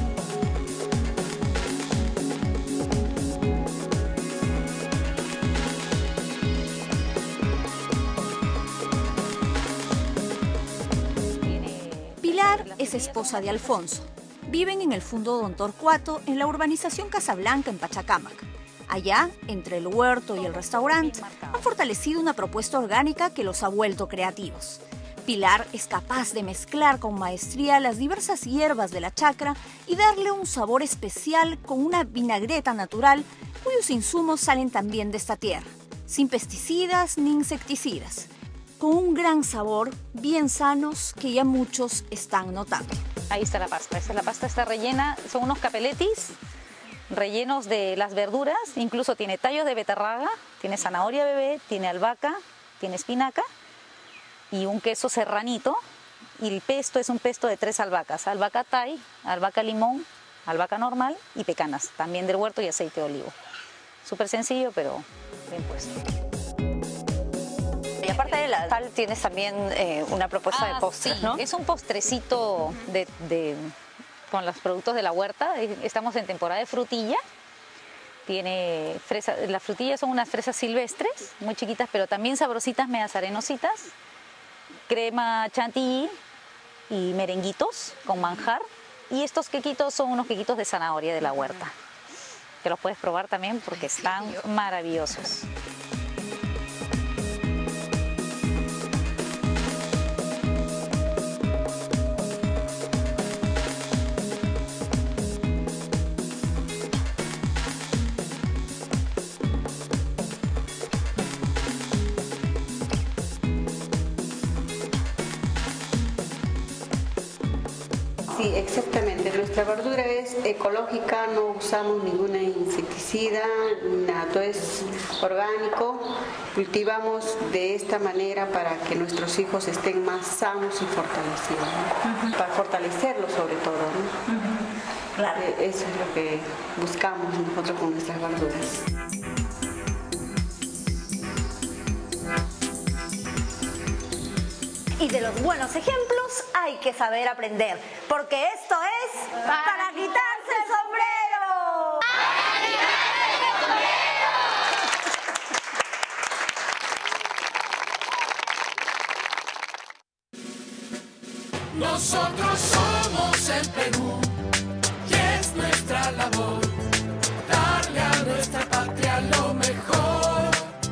Es esposa de Alfonso. Viven en el Fundo Don Torcuato, en la urbanización Casablanca, en Pachacámac. Allá, entre el huerto y el restaurante, han fortalecido una propuesta orgánica que los ha vuelto creativos. Pilar es capaz de mezclar con maestría las diversas hierbas de la chacra y darle un sabor especial con una vinagreta natural cuyos insumos salen también de esta tierra, sin pesticidas ni insecticidas con un gran sabor, bien sanos, que ya muchos están notando. Ahí está la pasta, esta, la pasta está rellena, son unos capeletis rellenos de las verduras, incluso tiene tallos de beterraga, tiene zanahoria bebé, tiene albahaca, tiene espinaca y un queso serranito. Y el pesto es un pesto de tres albahacas, albahaca thai, albahaca limón, albahaca normal y pecanas, también del huerto y aceite de olivo. Súper sencillo, pero bien puesto aparte de la sal, tienes también eh, una propuesta de ah, postres, ¿no? Es un postrecito de, con los productos de la huerta. Estamos en temporada de frutilla. Tiene fresa, las frutillas son unas fresas silvestres, muy chiquitas, pero también sabrositas, medias arenositas. Crema chantilly y merenguitos con manjar. Y estos quequitos son unos quequitos de zanahoria de la huerta. Que los puedes probar también porque están maravillosos. Exactamente. Nuestra verdura es ecológica, no usamos ninguna insecticida, nada, todo es orgánico. Cultivamos de esta manera para que nuestros hijos estén más sanos y fortalecidos, para fortalecerlos sobre todo. Eh, eso es lo que buscamos nosotros con nuestras verduras. Y de los buenos ejemplos hay que saber aprender, porque esto es para, quitarse el sombrero. ¡Para quitarse el sombrero! Nosotros somos el Perú y es nuestra labor